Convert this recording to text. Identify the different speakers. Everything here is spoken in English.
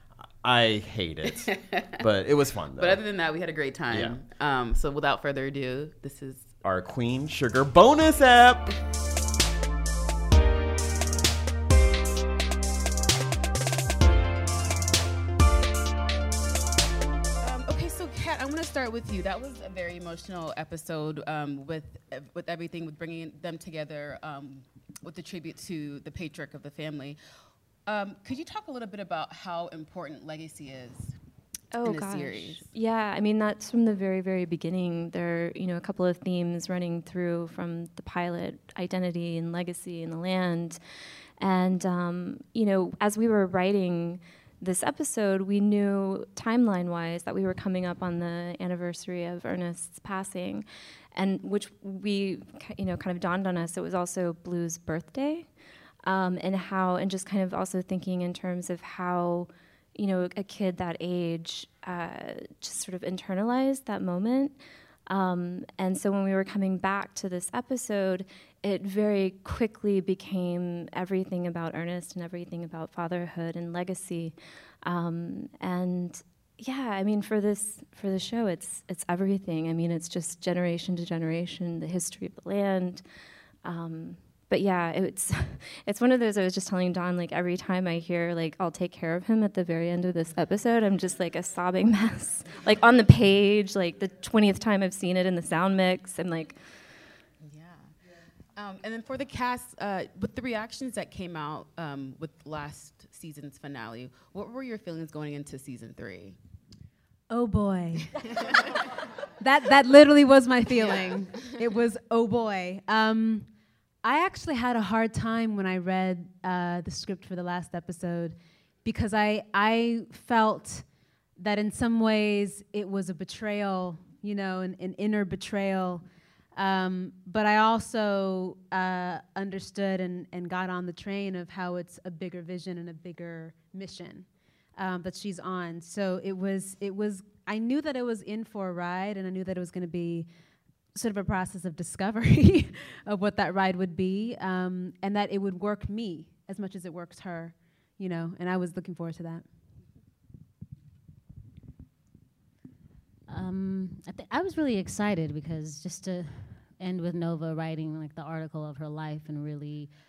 Speaker 1: I hate it, but it was fun though.
Speaker 2: But other than that, we had a great time. Yeah. Um, so without further ado, this is
Speaker 1: Our Queen Sugar bonus app.
Speaker 2: Kat, I want to start with you. That was a very emotional episode um, with with everything, with bringing them together, um, with the tribute to the patriarch of the family. Um, could you talk a little bit about how important legacy is
Speaker 3: oh
Speaker 2: in the series?
Speaker 3: Yeah, I mean that's from the very very beginning. There are you know a couple of themes running through from the pilot, identity and legacy and the land, and um, you know as we were writing this episode, we knew timeline wise that we were coming up on the anniversary of Ernest's passing, and which we you know kind of dawned on us. It was also Blue's birthday. Um, and how, and just kind of also thinking in terms of how you know, a kid that age uh, just sort of internalized that moment. Um, and so when we were coming back to this episode, it very quickly became everything about Ernest and everything about fatherhood and legacy. Um, and yeah, I mean, for this for the show, it's it's everything. I mean, it's just generation to generation, the history of the land. Um, but yeah, it's it's one of those. I was just telling Dawn like every time I hear like I'll take care of him at the very end of this episode, I'm just like a sobbing mess. like on the page, like the twentieth time I've seen it in the sound mix, I'm like.
Speaker 2: Um, and then for the cast, uh, with the reactions that came out um, with last season's finale, what were your feelings going into season three?
Speaker 4: Oh boy. that that literally was my feeling. It was oh boy. Um, I actually had a hard time when I read uh, the script for the last episode because I I felt that in some ways it was a betrayal, you know, an, an inner betrayal. Um, but I also uh, understood and, and got on the train of how it's a bigger vision and a bigger mission um, that she's on. So it was it was I knew that it was in for a ride, and I knew that it was going to be sort of a process of discovery of what that ride would be, um, and that it would work me as much as it works her, you know. And I was looking forward to that.
Speaker 5: Um, I, th- I was really excited because just to end with Nova writing like the article of her life and really